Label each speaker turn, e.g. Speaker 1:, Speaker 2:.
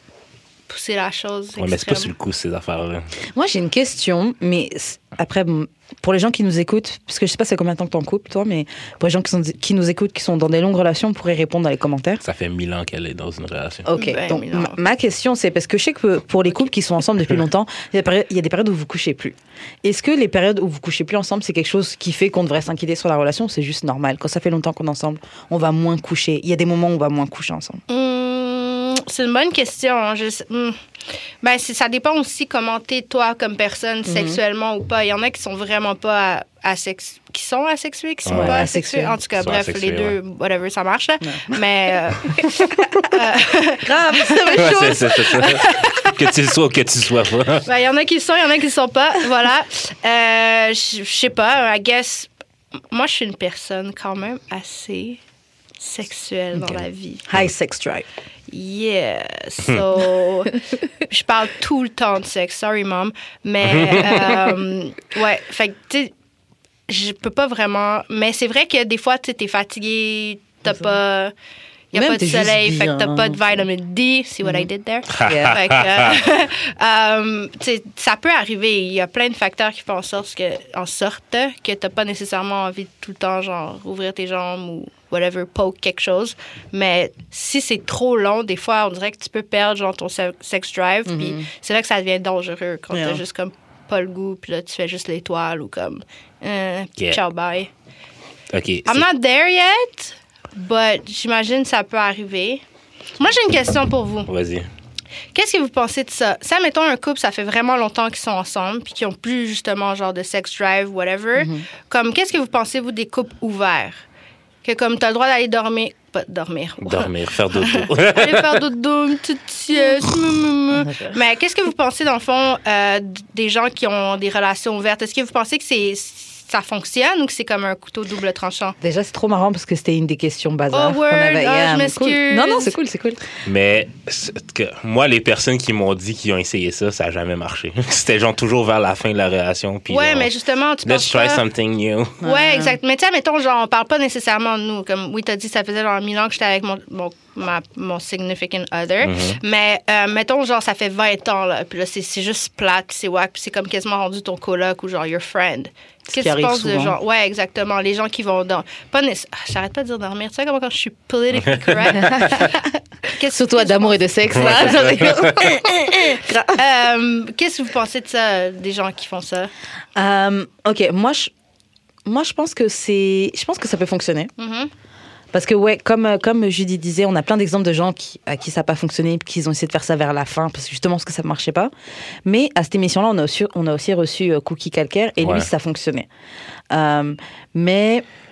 Speaker 1: pousser la chose.
Speaker 2: Ouais, mais c'est pas sur
Speaker 1: extrême.
Speaker 2: le coup, ces affaires-là.
Speaker 3: Moi, j'ai une question, mais c- après, m- pour les gens qui nous écoutent, parce que je sais pas c'est combien de temps que t'en coupes, toi, mais pour les gens qui, sont- qui nous écoutent, qui sont dans des longues relations, on pourrait répondre dans les commentaires.
Speaker 2: Ça fait mille ans qu'elle est dans une relation.
Speaker 3: Ok,
Speaker 1: Ben,
Speaker 3: donc
Speaker 1: mais non.
Speaker 3: ma, ma question c'est parce que je sais que pour les couples qui sont ensemble depuis longtemps, il y a des périodes- il y a des périodes où vous couchez plus. Est-ce que les périodes où vous couchez plus ensemble, c'est quelque chose qui fait qu'on devrait s'inquiéter sur la relation ou C'est juste normal. Quand ça fait longtemps qu'on est ensemble, on va moins coucher. Il y a des moments où on va moins coucher ensemble.
Speaker 1: Hmm, c'est une bonne question. hein. Je sais- hmm. Ben, c'est- ça dépend aussi comment t'es toi comme personne, sexuellement ou pas. Il y en a qui sont vraiment pas à- asex- qui sont asexués, qui sont
Speaker 2: Ouais.
Speaker 1: pas
Speaker 3: Asexués.
Speaker 1: asexués. En tout cas,
Speaker 2: Ils sont
Speaker 1: bref,
Speaker 2: asexués,
Speaker 1: les deux, whatever, ça marche. là. Mais euh,
Speaker 3: Grave, c'est
Speaker 2: Ouais, c'est- c'est- c'est ça. que tu le sois ou que tu le sois pas.
Speaker 1: ben, il y en a qui le sont, il y en a qui le sont pas. voilà. Euh, Je je sais pas, I guess. Moi, je suis une personne quand même assez sexuelle dans la vie.
Speaker 3: High sex drive.
Speaker 1: Yeah, so je parle tout le temps de sexe, sorry mom, mais euh, ouais, fait que tu sais, je peux pas vraiment, mais c'est vrai que des fois tu es fatigué, t'as pas y a
Speaker 3: Même
Speaker 1: pas de
Speaker 3: t'es juste
Speaker 1: soleil, fait que
Speaker 3: bien. Mm-hmm.
Speaker 1: t'as pas de vitamine D, see what I did there.
Speaker 3: Yeah.
Speaker 1: Fait que, euh, euh, tu sais, ça peut arriver, il y a plein de facteurs qui font en sorte que en sorte que t'as pas nécessairement envie de tout le temps genre ouvrir tes jambes ou whatever, poke quelque chose. Mais si c'est trop long, des fois, on dirait que tu peux perdre genre, ton se- sex drive.
Speaker 2: Mm-hmm.
Speaker 1: Puis c'est là que ça devient dangereux quand
Speaker 3: Yeah.
Speaker 1: t'as juste comme pas le goût, puis là, tu fais juste l'étoile ou comme euh,
Speaker 2: Yeah.
Speaker 1: ciao, bye.
Speaker 2: Ok. c'est-
Speaker 1: I'm not there yet, but j'imagine ça peut arriver. Moi, j'ai une question pour vous.
Speaker 2: Vas-y.
Speaker 1: Qu'est-ce que vous pensez de ça? Ça, mettons un couple, ça fait vraiment longtemps qu'ils sont ensemble, puis qu'ils ont plus justement genre de sex drive, whatever. Comme, qu'est-ce que vous pensez, vous, des couples ouverts? Que comme, t'as le droit d'aller dormir. Pas dormir.
Speaker 2: Dormir, faire dodo.
Speaker 1: Aller faire dodo, une petite sieste. mou, mou, mou. Mais qu'est-ce que vous pensez, dans le fond, euh, d- des gens qui ont des relations ouvertes? Est-ce que vous pensez que c'est ça fonctionne ou que c'est comme un couteau double tranchant?
Speaker 3: Déjà, c'est trop marrant parce que c'était une des questions bazar.
Speaker 1: Oh,
Speaker 3: qu'on
Speaker 1: word,
Speaker 3: avait.
Speaker 1: ah,
Speaker 3: mais
Speaker 1: je m'excuse.
Speaker 3: cool. Non, non, c'est cool, c'est cool.
Speaker 2: Mais c'est que moi, les personnes qui m'ont dit qu'ils ont essayé ça, ça n'a jamais marché. C'était genre toujours vers la fin de la relation. Puis
Speaker 1: ouais,
Speaker 2: genre,
Speaker 1: mais justement, tu
Speaker 2: Let's
Speaker 1: penses
Speaker 2: try
Speaker 1: pas-
Speaker 2: something new.
Speaker 3: Euh,
Speaker 1: Ouais, exact. Mais tu sais, mettons, genre, on parle pas nécessairement de nous. Comme, oui, t'as dit, ça faisait genre mille ans que j'étais avec mon, mon, ma- mon significant other.
Speaker 3: Mm-hmm.
Speaker 1: Mais, euh, mettons, genre, ça fait 20 ans, là. Puis là, c'est, c'est juste plate, puis c'est whack, puis c'est comme quasiment rendu ton coloc ou genre your friend.
Speaker 3: qui
Speaker 1: Qu'est-ce que tu
Speaker 3: arrive
Speaker 1: penses de
Speaker 3: souvent.
Speaker 1: genre. Ouais, exactement. Les gens qui vont dans. Pas nécess- Ah, J'arrête pas de dire dormir. Tu sais, comment quand je suis politically correct. Qu'est-ce
Speaker 3: Surtout à
Speaker 1: qu'est-ce que-
Speaker 3: d'amour et de sexe. là.
Speaker 1: Euh, Qu'est-ce que vous pensez de ça, des gens qui font ça?
Speaker 3: Euh, ok, moi, je, Moi, je pense que c'est, je pense que ça peut fonctionner.
Speaker 1: Mhm.
Speaker 3: Parce que ouais, comme euh, comme Judy disait, on a plein d'exemples de gens qui, à qui ça n'a pas fonctionné, puis qu'ils ont essayé de faire ça vers la fin, parce que justement parce que ça ne marchait pas. Mais à cette émission-là, on a aussi, on a aussi reçu euh, Cookie Calcaire et
Speaker 2: Ouais.
Speaker 3: lui, ça fonctionnait. Euh, mais